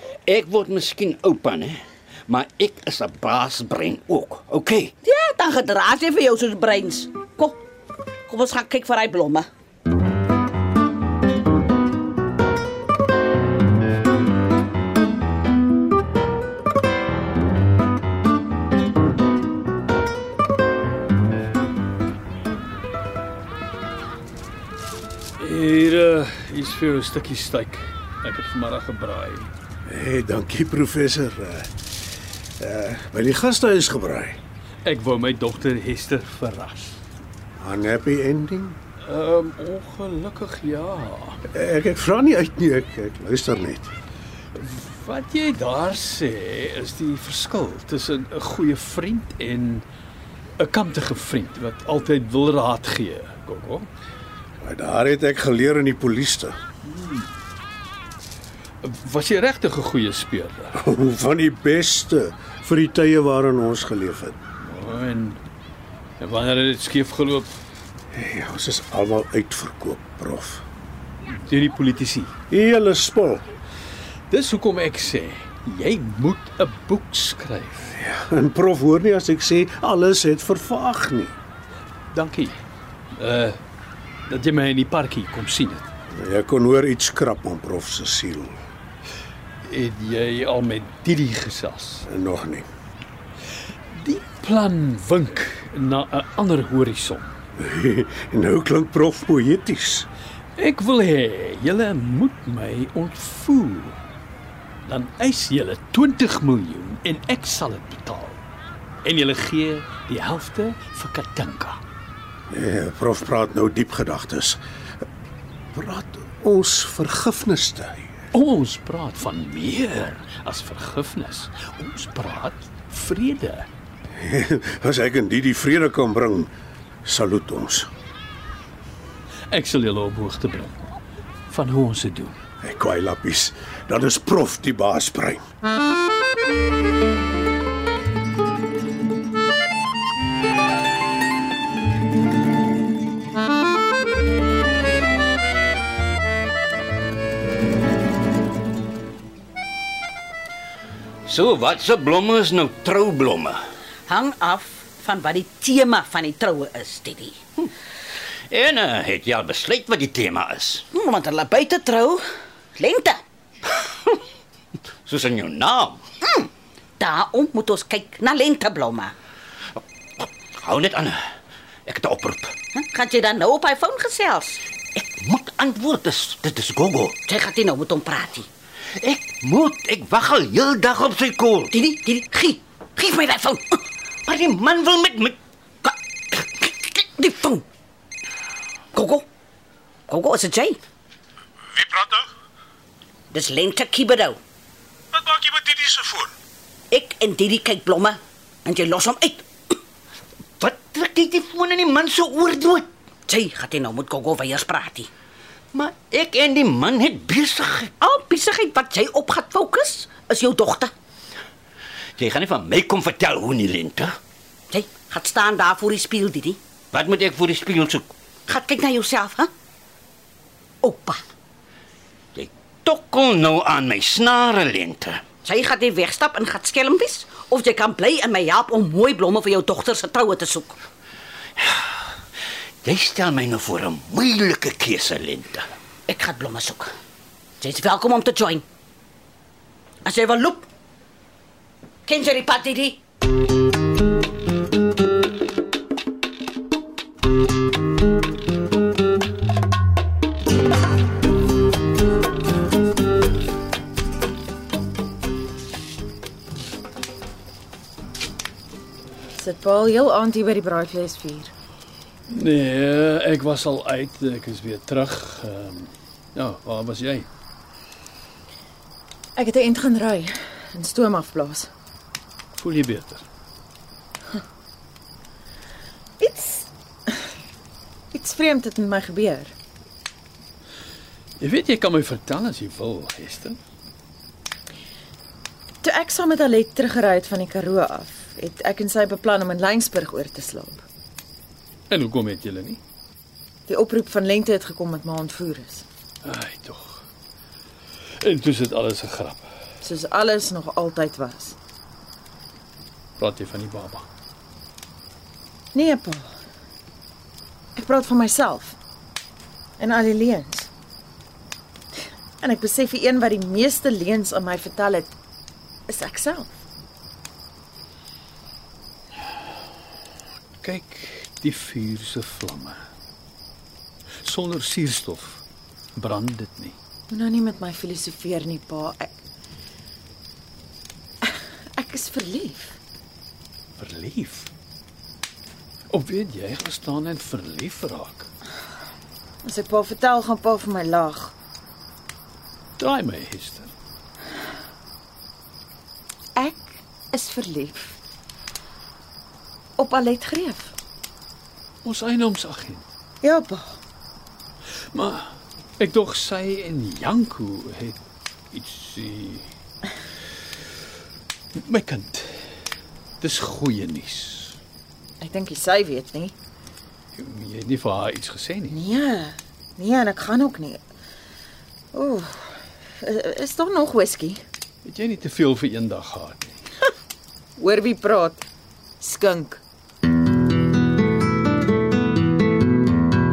Ek word miskien oupa, hè, maar ek is 'n baasbrein ook. Okay. Ja, dan gedra jy vir jou soos breins. Kom. Kom ons gaan kyk vir daai blomme. Hier uh, is vir jou 'n stukkie steak. Ek het vanmiddag gebraai. Hey, dankie professor. Eh uh, uh, by die gastehuis gebraai. Ek wou my dogter Hester verras. 'n Happy ending. Ehm um, ongelukkig ja. Ek ek vra nie uit nie, ek, ek luister net. Wat jy daar sê is die verskil tussen 'n goeie vriend en 'n kantige vriend wat altyd wil raad gee, Gogo. Maar daar het ek geleer in die polisie. Was jy regtig 'n goeie speurder? Van die beste vir die tye waarin ons geleef het. O, En, en wanneer het dit skeef geloop Hey, ons is almal uitverkoop, prof. deur die politici? Hele spul. Dis hoekom ek sê, jy moet 'n boek skryf. En prof hoor nie as ek sê alles het vervaag nie. Dankie. Uh dat jy my in die parkie kom sien het. Jy kon hoor iets skrap aan prof se siel. Het jy al met Didi gesels? En nog nie. Die plan wink na 'n ander horison. en nou klink prof poëties. Ek wil hê julle moet my ontvoer. Dan eis julle 20 miljoen en ek sal dit betaal. En julle gee die helfte vir Katinka. Ja, prof praat nou diep gedagtes. Praat ons vergifnis te. Ons praat van meer as vergifnis. Ons praat vrede. As ek en die die vrede kan bring, salut ons. Ek sal julle op hoogte bring van hoe ons dit doen. Ek kwaai lappies. Dan is prof die baasbrein. So wat se blomme is nou troublomme? Hang af van wat die tema van die troue is, Didi. En uh, het jy al besluit wat die tema is? Hm, want hulle buite trou, lente. Soos in jou naam. Daarom moet ons kyk na lenteblomme. Hou net aan. Ek het 'n oproep. Hm? Gaan jy dan nou op hy foon gesels? Ek moet antwoord. Dis dit is Gogo. Jy gaan nie nou met hom praat nie. Ek moet. Ek wag al heeldag op sy kol. Didi, Didi, gee. Geef my daai foon. Maar die man wil met my Ka- Die foon. Gogo. Gogo, is dit jy? Wie praat nou? Dis lente Kibedou. Wat maak jy met Didi se foon? Ek en Didi kyk blomme en jy los hom uit. Wat trek jy die foon in die man se oor dood? Jy gaan nie nou met Gogo weer praat nie. Maar ek en die man het besigheid. Al besigheid wat jy op gaan fokus is jou dogter. Jy gaan nie van my kom vertel hoe nie, Lente. Jy gaan staan daar voor die spieël, Didi. Wat moet ek voor die spieël soek? Gaan kyk na jouself, hè? Oupa, Jy tokkel nou aan my snare, Lente. jy gaan nie wegstap en gaan skelm wees of jy kan bly in my help om mooi blomme vir jou dogter se troue te soek. Jy stel my nou voor 'n moeilike keuse, Lente. Ek gaan blomme soek. Jy's welkom om te join. As jy wil loop, ken jy die pad, Didi? Sit Paul heel aand hier by die braaivleisvuur. Nee, ek was al uit. Ek is weer terug. Ehm um, ja, waar was jy? Ek het 'n end gaan ry en stoom afblaas. Voel jy beter? Iets iets vreemd het met my gebeur. Jy weet jy kan my vertel as jy wil, Hester. Toe ek saam met Alet teruggery het van die Karoo af, het ek en sy beplan om in Lensburg oor te slaap. En hoekom het julle nie? Die oproep van Lente het gekom met ma ontvoer is. Ai, tog. En dis dit alles 'n grap. Soos alles nog altyd was. Praat jy van die baba? Nee, Paul. Ek praat van myself en al die leuns. En ek besef die een wat die meeste leuns aan my vertel het, is ek self. Kyk, die vuur se vlamme. Sonder suurstof brand dit nie. Moet nou nie met my filosofeer nie, pa. Ek Ek is verlief. Verlief. Of weet jy, jy gaan staan en verlief raak. As ek pa vertel, gaan pa vir my lag. Daai my Hester. is verlief op Alet Greef. Ons eiendomsagent. Ja, pa. Maar ek dog sy en Janko het ietsie my kind. Dis goeie nuus. Ek dink jy sy weet nie. Jy het nie vir haar iets gesê nie. Nee. Nee, en ek gaan ook nie. Ooh. Eh, Is daar nog whisky? Het jy nie te veel vir eendag gehad nie? Hoor wie praat? Skink.